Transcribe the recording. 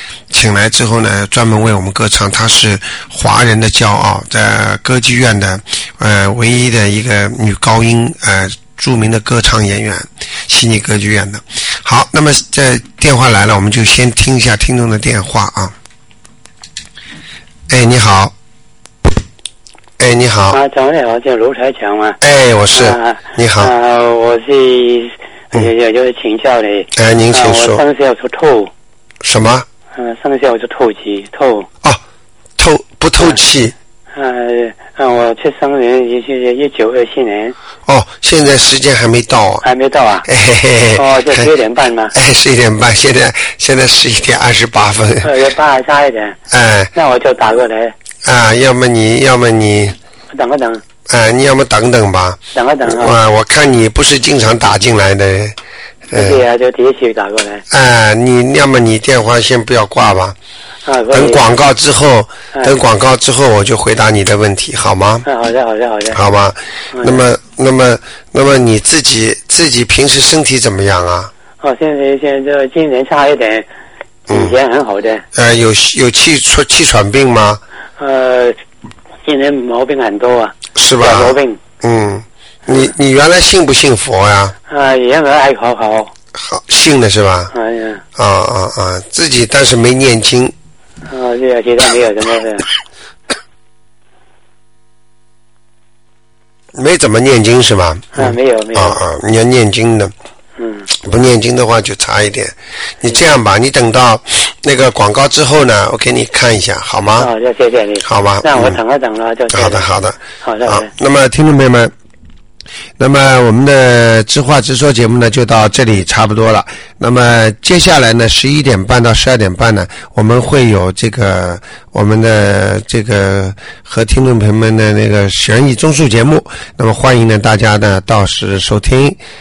请来之后呢，专门为我们歌唱，她是华人的骄傲，在歌剧院的呃唯一的一个女高音呃著名的歌唱演员，悉尼歌剧院的。好，那么这电话来了，我们就先听一下听众的电话啊。哎，你好。哎，你好。啊，早上好，叫卢台强吗？哎，我是。啊你好。啊，我是也也就是请教你。哎您请说啊我上校是透，什么？嗯、上校是透气透。哦，透不透气？呃、啊，我出生年也是一九二七年，哦，现在时间还没到啊。还没到啊。哎嘿嘿嘿。哦，就十一点半吗？哎，十一点半，现在现在十一点二十八分。二月八还差一点，哎那我就打过来，啊，要么你，要么你，等一等，啊，你要么等等吧。等一等啊，啊，我看你不是经常打进来的人。对嗯，啊，就第一次打过来啊，你要么你电话先不要挂吧，啊，可以等广告之后，哎等广告之后我就回答你的问题，好吗？啊，好的，好的，好的，好吧，哎那么，那么，那么你自己自己平时身体怎么样啊？我哦现在现在就今年差一点，嗯以前很好的，呃，有有气喘气喘病吗？呃，今年毛病很多啊，是吧小？毛病嗯，你你原来信不信佛呀、啊，以前我爱考考，好，信的是吧？哎呀，啊啊啊！自己但是没念经，啊，这个其他没有什么啊的，没怎么念经是吧？啊，没有没啊有，啊！你要念经的，嗯，不念经的话就差一点。你这样吧，你等到那个广告之后呢，我给你看一下，好吗？啊，就谢谢你，好吧那我嗯等一等了，就谢谢好的，好的。好的，好好的，，那么听众朋友们，那么我们的知话直说节目呢就到这里差不多了。那么接下来呢，十一点半到十二点半呢，我们会有这个我们的这个和听众朋友们的那个悬疑综述节目。那么欢迎呢大家呢到时收听。